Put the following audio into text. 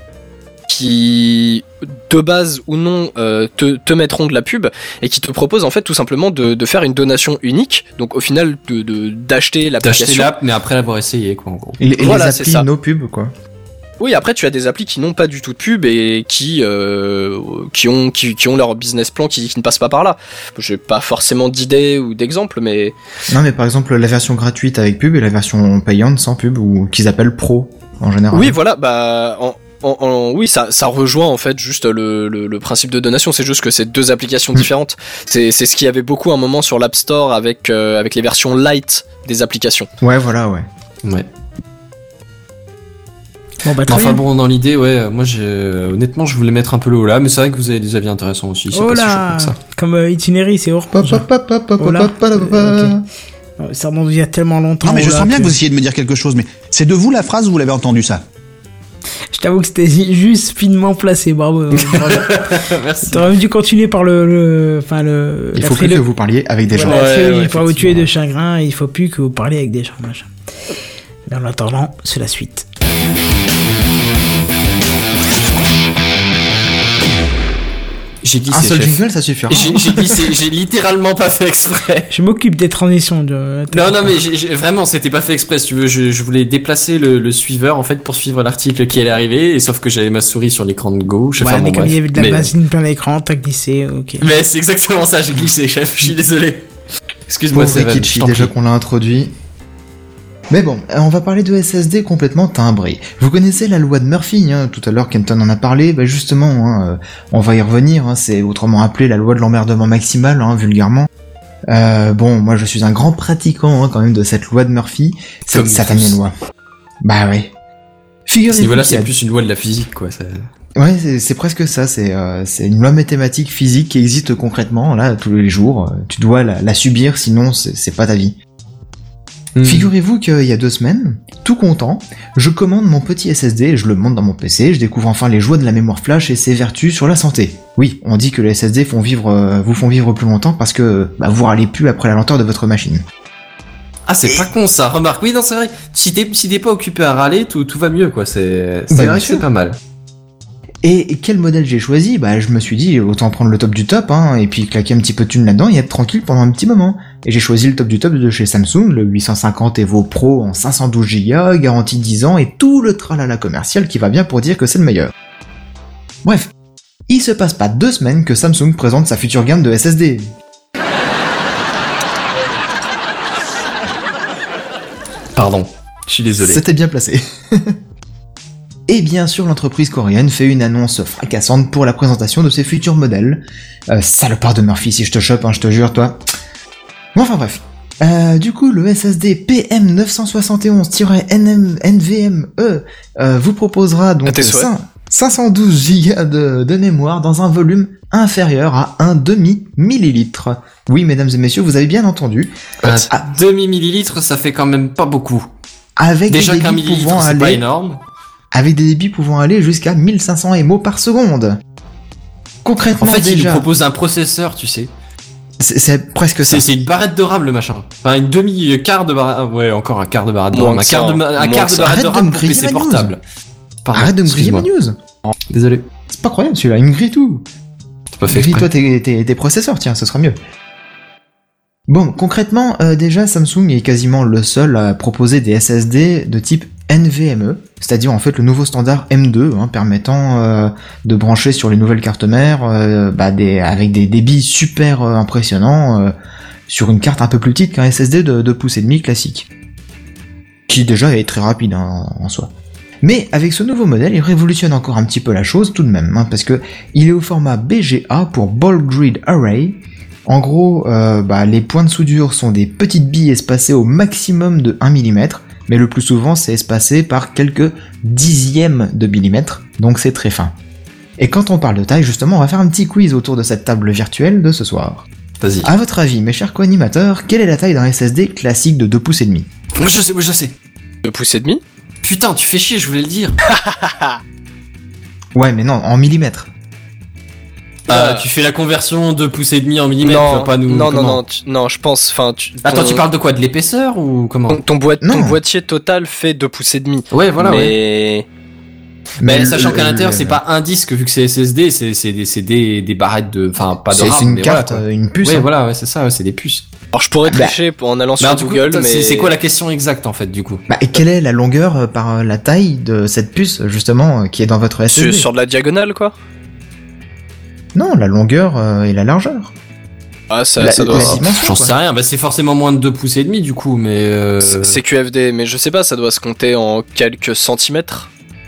qui, de base ou non, euh, te, te mettront de la pub et qui te proposent en fait tout simplement de, de faire une donation unique. Donc au final, de- de- d'acheter D'acheter de, l'application. l'app, mais après l'avoir essayé, quoi, en gros. Et, et Voilà, les c'est applis ça. no pub, quoi. Oui, après tu as des applis qui n'ont pas du tout de pub et qui euh, qui ont qui, qui ont leur business plan qui, qui ne passe pas par là. J'ai pas forcément d'idée ou d'exemple, mais Non, mais par exemple, la version gratuite avec pub et la version payante sans pub, ou qu'ils appellent pro, en général. oui, voilà, bah en, en- en- oui, ça, ça rejoint en fait juste le, le, le principe de donation. C'est juste que c'est deux applications Mm. différentes. C'est c'est ce qu'il y avait beaucoup à un moment sur l'App Store avec euh, avec les versions light des applications. Ouais, voilà, ouais. Ouais. Bon, bah, Mais très Enfin bien. bon, dans l'idée, ouais, euh, moi, j'ai- honnêtement, je voulais mettre un peu le haut là, mais c'est vrai que vous avez des avis intéressants aussi. C'est Oh pas si chaud là que ça. Comme euh, Itinéry, c'est hors Pa, pa, pa, pa, pa, Oh là. pa, pa, pa, pa. Euh, Euh, Ça remonte il y a tellement longtemps. Non, mais je là, sens bien que vous essayez de me dire quelque chose, mais c'est de vous la phrase ou vous l'avez entendu ça Je t'avoue que c'était juste finement placé, bravo. Merci. T'aurais dû continuer par le. le- Enfin, le. Il la faut plus frileux- que vous parliez avec des gens. Voilà, Ouais, c'est- ouais, il faut vous effectivement. tuer de chagrin, il faut plus que vous parliez avec des gens, machin. Mais en attendant, c'est la suite. J'ai glissé. Ah, Un seul chef. jingle, ça suffira. J'ai j'ai glissé, j'ai littéralement pas fait exprès. Je m'occupe des transitions. De... Non, non, mais j'ai- j'ai- vraiment, c'était pas fait exprès. si tu veux, je, je voulais déplacer le, le suiveur en fait pour suivre l'article qui allait arriver, et sauf que j'avais ma souris sur l'écran de gauche. Ouais, enfin, mais bon, comme il y bref. avait de la Mais- basine plein l'écran, t'as glissé, ok. Mais c'est exactement ça, j'ai glissé, chef. Je suis désolé. Excuse-moi, Pauvre c'est Rikichi, déjà déjà qu'on l'a introduit. Mais bon, euh, on va parler de SSD complètement timbré. Vous connaissez la loi de Murphy, hein, tout à l'heure Kenton en a parlé, bah justement, hein, euh, on va y revenir, hein, c'est autrement appelé la loi de l'emmerdement maximal, hein, vulgairement. Euh, bon, moi je suis un grand pratiquant hein, quand même de cette loi de Murphy, cette Comme nous satanée tous. loi. Bah ouais. À ce Figurez-vous niveau-là, qu'il y a- c'est plus une loi de la physique, quoi. ça- Ouais, c'est- c'est presque ça. C'est euh, c'est une loi mathématique physique qui existe concrètement là tous les jours. Euh, Tu dois la, la subir, sinon c'est c'est pas ta vie. Hmm. Hmm. Figurez-vous qu'il y a deux semaines, tout content, je commande mon petit SSD, je le monte dans mon PC, je découvre enfin les joies de la mémoire flash et ses vertus sur la santé. Oui, on dit que les SSD font vivre, euh, vous font vivre plus longtemps parce que bah, vous râlez plus après la lenteur de votre machine. Ah, c'est pas con ça, remarque. Oui, non, c'est vrai. Si t'es si t'es pas occupé à râler, tout, tout va mieux, quoi. C'est c'est Bah, bien vrai que sûr. c'est pas mal. Et quel modèle j'ai choisi Bah je me suis dit autant prendre le top du top hein, et puis claquer un petit peu de thunes là-dedans et être tranquille pendant un petit moment. Et j'ai choisi le top du top de chez Samsung, le 850 Evo Pro en 512 Go, garantie 10 ans et tout le tralala commercial qui va bien pour dire que c'est le meilleur. Bref, il se passe pas deux semaines que Samsung présente sa future gamme de SSD. Pardon, je suis désolé. C'était bien placé. Et bien sûr, l'entreprise coréenne fait une annonce fracassante pour la présentation de ses futurs modèles. Euh, salopard de Murphy, si je te chope, hein, je te jure, toi. Bon, enfin bref. Euh, du coup, le SSD PM971-NVMe euh, vous proposera À donc tes souhaits. 5- 512 Go de, de mémoire dans un volume inférieur à un demi millilitre. Oui, mesdames et messieurs, vous avez bien entendu. Un Ah. demi millilitre, ça fait quand même pas beaucoup. Avec Déjà des qu'un débits millilitre, pouvant c'est pas aller énorme. avec des débits pouvant aller jusqu'à 1500 MO par seconde. En Concrètement, fait, il nous déjà, propose un processeur, tu sais. c'est- c'est presque ça. C'est c'est une barrette d'orable, le machin. Enfin, une demi, quart de barrette, Ah, ouais, encore un quart de barrette Moins d'orable. Un que ça, quart de, ma- un moins quart que de ça. barrette Arrête de d'orable me pour griller ma PC news. portable. Pardon, Arrête de me griller excuse-moi. ma news. Désolé. C'est pas croyable celui-là, il me grille tout. C'est pas fait exprès. Grille-toi tes, tes- tes processeurs, tiens, ce sera mieux. Bon, concrètement, euh, déjà, Samsung est quasiment le seul à proposer des SSD de type NVMe, E, c'est-à-dire en fait le nouveau standard M2, hein, permettant euh, de brancher sur les nouvelles cartes mères euh, bah, des, avec des débits super euh, impressionnants euh, sur une carte un peu plus petite qu'un SSD de 2 pouces et demi classique. Qui déjà est très rapide hein, en soi. Mais avec ce nouveau modèle, il révolutionne encore un petit peu la chose tout de même, hein, parce que il est au format BGA pour Ball Grid Array. En gros, euh, bah, les points de soudure sont des petites billes espacées au maximum de 1 mm, mais le plus souvent c'est espacé par quelques dixièmes de millimètre, donc c'est très fin. Et quand on parle de taille, justement, on va faire un petit quiz autour de cette table virtuelle de ce soir. Vas-y. À votre avis, mes chers co-animateurs, quelle est la taille d'un SSD classique de 2 pouces et demi Moi, je sais, moi, je sais. Deux pouces et demi Putain, tu fais chier, je voulais le dire. Ouais, mais non, en millimètres. Ah, tu fais la conversion de pouces et demi en millimètres, tu vas pas nous. non, non, Euh, comment non, tu- non, je pense, enfin, tu, Attends, ton- tu parles de quoi De l'épaisseur ou comment ton, ton boîte- ton Non. boîtier total fait deux pouces et demi. Ouais, voilà, ouais. mais Mais le- sachant le- qu'à l'intérieur, le- c'est pas un disque vu que c'est SSD, c'est c'est des, c'est des, des barrettes de, enfin pas de C'est RAM, c'est une mais carte, Voilà, euh, une quoi. puce. ouais, hein. voilà, ouais, c'est ça, ouais, c'est des puces. alors je pourrais Bah. tricher pour- en allant Mais sur alors, Ah du coup, Google, putain, c'est- mais c'est quoi la question exacte en fait du coup Bah, et quelle est la longueur euh, par euh, la taille de cette puce, justement, euh, qui est dans votre SSD sur, sur de la diagonale quoi Non, la longueur euh, et la largeur. Ah, ça, La- ça doit. la- Ah, dimension, J'en quoi. sais rien, bah c'est forcément moins de 2 pouces et demi du coup, mais euh... C'est c'est QFD, mais je sais pas, ça doit se compter en quelques centimètres.